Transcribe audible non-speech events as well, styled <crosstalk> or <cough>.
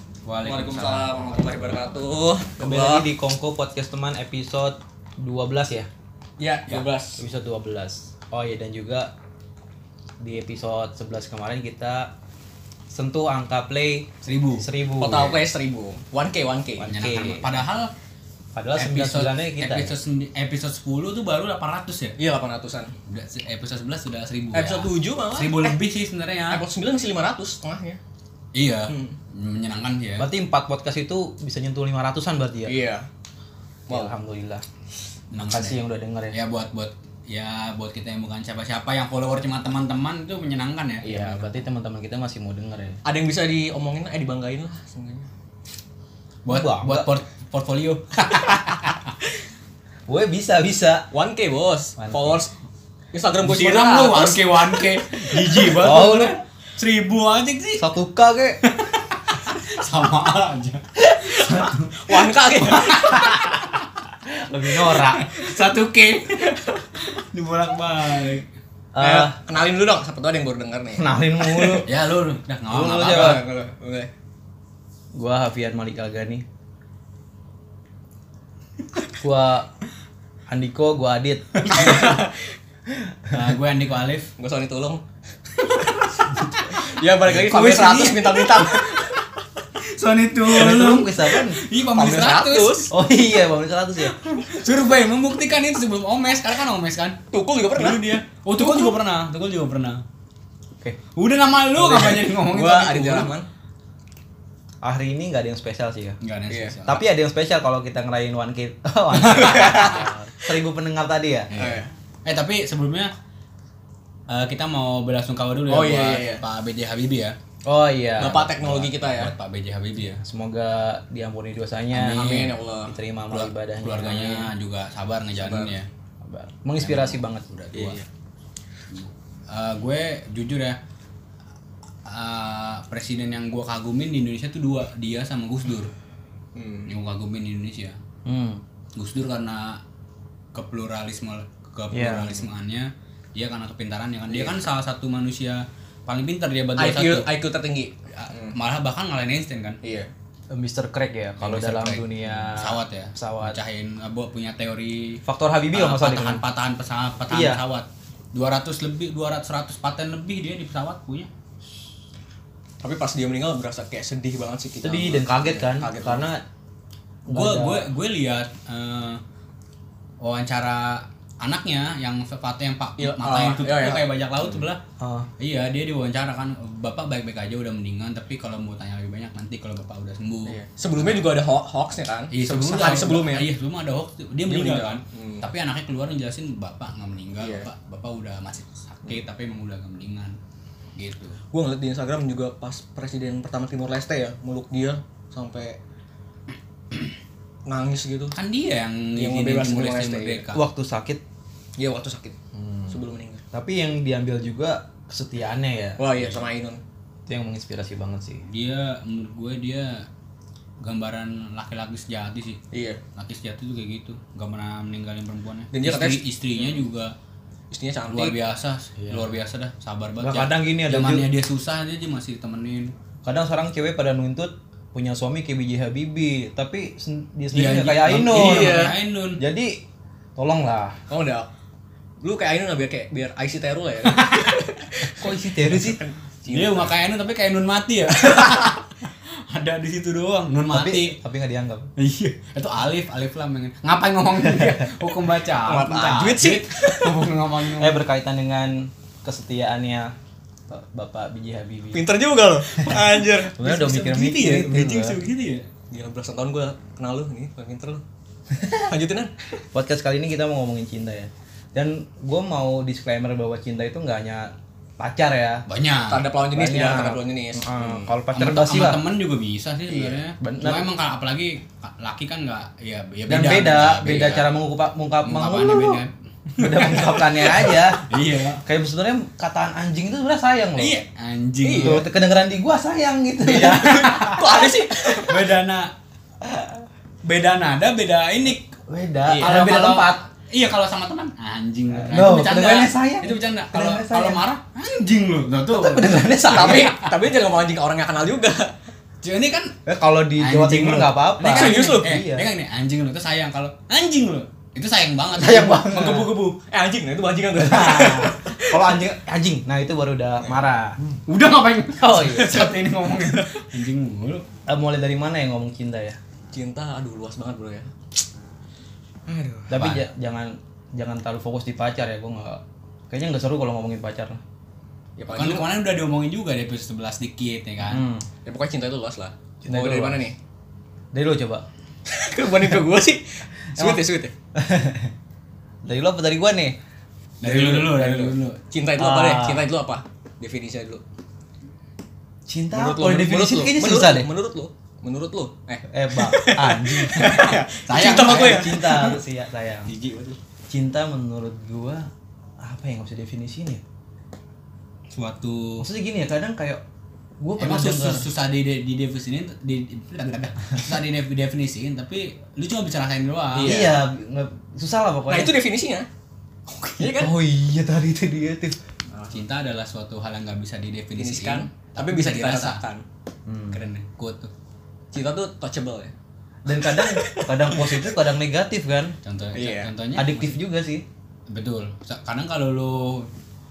Waalaikumsalam warahmatullahi wabarakatuh. Kembali lagi di Kongko Podcast Teman episode 12 ya. Ya, 12. Episode 12. Oh iya dan juga di episode 11 kemarin kita sentuh angka play seribu 1000. Total play 1000. 1K 1K. Oke. padahal Padahal 9 nya kita. ya. episode sendi- episode 10 tuh baru 800 ya Iya 800-an. Udah, se- episode 11 sudah 1000 Episode ya. 7 malah. 1000 lebih Eh. sih sebenarnya Episode 9 masih 500 setengahnya. iya Hmm. menyenangkan sih ya Berarti 4 podcast itu bisa nyentuh 500-an berarti ya. Iya. Ya, Alhamdulillah. Menyenangkan Makasih yang udah denger ya. ya buat buat ya buat kita yang bukan siapa-siapa yang follower cuma teman-teman itu menyenangkan ya Iya, berarti teman-teman kita masih mau denger ya. Ada yang bisa diomongin eh dibanggain lah seenggaknya. buat Wah, buat port- <laughs> portfolio Gue bisa, bisa. 1K bos. 1K. Followers Instagram gue siram lu 1k <laughs> 1k jijik banget Oh, lu. seribu aja sih Satu K kek. sama aja 1K gitu. Lebih norak. <laughs> 1k dibolak balik Eh, kenalin dulu dong, siapa tau ada yang baru denger nih. kenalin mulu. ya lu udah nggak Lu apa-apa aja, Apa? Boleh, boleh. gua Hafian Malik Algani gua Andiko gua Adit Nah, gue Andiko Alif. Gue Sony tolong. <laughs> ya balik lagi Kuis sampai 100 bintang-bintang. Sony itu belum bisa kan Iya, pembeli Pembeli 100. oh iya bangun 100 ya Survei membuktikan itu sebelum Omes, karena kan Omes kan. Tukul juga pernah. Dulu dia. Oh, Tukul juga pernah. Tukul juga pernah. oke Udah nama lu ngapain jadi Gue ngomongin Sony Aditya Tulung? Rahman. hari ini nggak ada yang spesial sih ya Nggak ada yang Iya. spesial. tapi ada yang spesial kalau kita ngerayain one kid <laughs> seribu pendengar tadi ya Oh, iya. Eh, tapi sebelumnya eh, kita mau belasungkawa dulu ya Oh, buat iya, iya, iya. Pak BJ Habibie ya. oh iya Bapak teknologi kita ya. Buat Pak BJ Habibie ya. semoga diampuni dosanya Amin ya Allah. diterima amal Keluar- Iya, ibadahnya Keluarganya juga sabar ngejalanin ya. Sabar. menginspirasi banget udah tua. Eh, gue jujur ya, eh, presiden yang gue kagumin di Indonesia tuh dua, dia sama Gus Dur. Hmm. Yang gue kagumin di Indonesia, hmm. Gus Dur karena kepluralisme kepluralismeannya, Iya. dia karena kepintarannya kan, dia kan salah satu manusia paling pintar dia bagi IQ satu, IQ tertinggi. Ah, Hmm. malah bahkan ngalahin Einstein kan. Iya. Mr. Craig ya kalau Mr. dalam Craig. dunia pesawat ya, Iya. pesawat. pecahin, eh, bu- punya teori eh, faktor Habibie loh masalah patahan, patahan pesawat, patahan Iya. pesawat. 200 lebih, 200 100 paten lebih dia di pesawat punya. Tapi pas dia meninggal berasa kayak sedih banget sih kita. sedih dan kaget kan Iya, Kaget karena gue gue gue lihat eh, wawancara anaknya yang sepatu yang pak Iya, mata yang ah, tutup iya, tuh iya. kayak bajak laut tuh belah Ah. iya dia diwawancara kan bapak baik baik aja udah mendingan tapi kalau mau tanya lebih banyak nanti kalau bapak udah sembuh Iya. Sebelumnya juga ada ho- hoaxnya kan? Iya sebelum Sehari sebelumnya. Iya sebelum ada hoax dia, meninggal meninggal. kan. Hmm. Tapi anaknya keluar ngejelasin bapak nggak meninggal, Iya. bapak bapak udah masih sakit tapi emang udah nggak mendingan gitu. Gue ngeliat di Instagram juga pas presiden pertama Timor Leste ya meluk dia sampai nangis gitu. Kan dia yang Yang ngizinin ngebebasin Timur Leste Timor Leste, merdeka. waktu sakit Iya waktu sakit sebelum meninggal. tapi yang diambil juga kesetiaannya ya Wah iya sama Ainun. itu yang menginspirasi banget sih dia menurut gue dia gambaran laki-laki sejati sih Iya. laki sejati tuh kayak gitu gak pernah meninggalin perempuannya Dan dia Istri- katanya- istrinya juga Istrinya luar cantik. biasa luar biasa dah sabar banget ya. Nah, kadang gini ada zamannya dia susah aja dia masih temenin kadang seorang cewek pada nuntut punya suami kayak BJ Habibie tapi sen- dia sendiri Iya, nggak kayak iya. Ainun Iya, kayak Ainun. jadi tolonglah Kamu udah lu kayak Ainun lah biar kayak biar IC Terul ya. kok isi teori sih dia nggak kayak Nun tapi kayak Nun mati ya <laughs> ada di situ doang Nun tapi <laughs> mati tapi nggak dianggap Iya, itu Alif, Alif lah pengen. Ngapain ngomongin <laughs> dia? Oh, Hukum baca. Amat tajwid sih. Ngomongin ngomongin. eh berkaitan dengan kesetiaannya Ba- Bapak BJ Habibie Pinter juga lo. Anjir. sebenarnya udah mikir-mikir Gitu ya, itu, bridging Mbak. sebegitu ya. Gila belasan tahun gue kenal lu nih, paling pinter lu. Lanjutin kan? podcast kali ini kita mau ngomongin cinta ya dan gue mau disclaimer bahwa cinta itu nggak hanya pacar ya Banyak. Tanda lawan jenis Banyak. tidak ada tanda lawan jenis. Eh, kalau pacar sama, basi lah sama Iya, temen juga bisa sih sebenarnya. bener. Cuma emang kalau apalagi laki kan nggak ya, ya dan beda beda, cara mengungkap mengungkap Mengungkapannya mengungkap beda. beda mengungkapkannya aja Iya. kayak sebenarnya kataan anjing itu sebenarnya sayang loh Iya, anjing. Tuh, kedengeran di gua sayang gitu ya Kok ada sih? Beda na beda nada, beda ini. beda Iya. Iya. ada beda Kalau- tempat Iya kalau sama teman anjing lu. No, Nah, itu bercanda. pendengarnya saya. Itu bercanda. Kalau Pendengarnya saya. kalau marah anjing lu. Nah tuh. Benerannya salah. Tapi Eh, tapi jangan ngomong anjing ke orang yang kenal juga. Cuy, ini kan Eh, kalau di Jawa anjing Timur lu. nggak apa-apa. Ini kan Serius lu? Eh, Iya. ini kan ini anjing lu itu sayang kalau anjing lu. Itu sayang banget. Sayang banget. Menggebu-gebu. Eh anjing, nah itu anjing kan. kalau anjing anjing, nah itu baru udah marah. Udah ngapain? Oh, iya. Saat ini ngomongin anjing mulu. Eh, mulai dari mana ya ngomong cinta ya? Cinta aduh luas banget bro ya. Aduh. Tapi Apaan? ja- jangan jangan terlalu fokus di pacar ya, gua nggak. Kayaknya nggak seru kalau ngomongin pacar. Ya Kan pokoknya, kemarin udah diomongin juga di episode 11 dikit ya kan. Hmm. ya, pokoknya cinta itu luas lah. Cinta Mau itu dari luas. mana nih? <laughs> Dari lo coba. Kan bukan ke gua sih. Sweet ya, sweet ya. dari lo apa dari gua nih? Dari lu dulu, dari lu dulu. Cinta itu apa deh? Ah. Cinta itu apa? Definisinya dulu. Cinta Menurut lu, kalau menurut definisi lu, kayaknya menurut susah lu, deh. Menurut lu, menurut lu. <laughs> Eh, Eh, <laughs> bang, anjing. Sayang. Cinta sama gue ya? Cinta sih ya, sayang. Jijik banget lu. Cinta menurut gua apa yang nggak bisa definisiin ya? Suatu Maksudnya gini ya, kadang kayak gua pernah Emang sus- denger. sus- susah di di di definisiin, di, di- susah di def- definisiin, tapi lu cuma bisa rasain doang. Iya. Iya, nggak susah lah nah pokoknya. itu definisinya. Iya kan? Oh iya tadi itu dia tuh. Cinta adalah suatu hal yang nggak bisa Definisikan, didefinisikan, tapi bisa kita rasakan. Hmm. Keren ya, quote tuh. Cinta tuh touchable ya. Dan kadang kadang positif, kadang negatif kan. Contohnya, Iya. contohnya Adiktif juga sih. Betul. Sa- Kadang kalau lu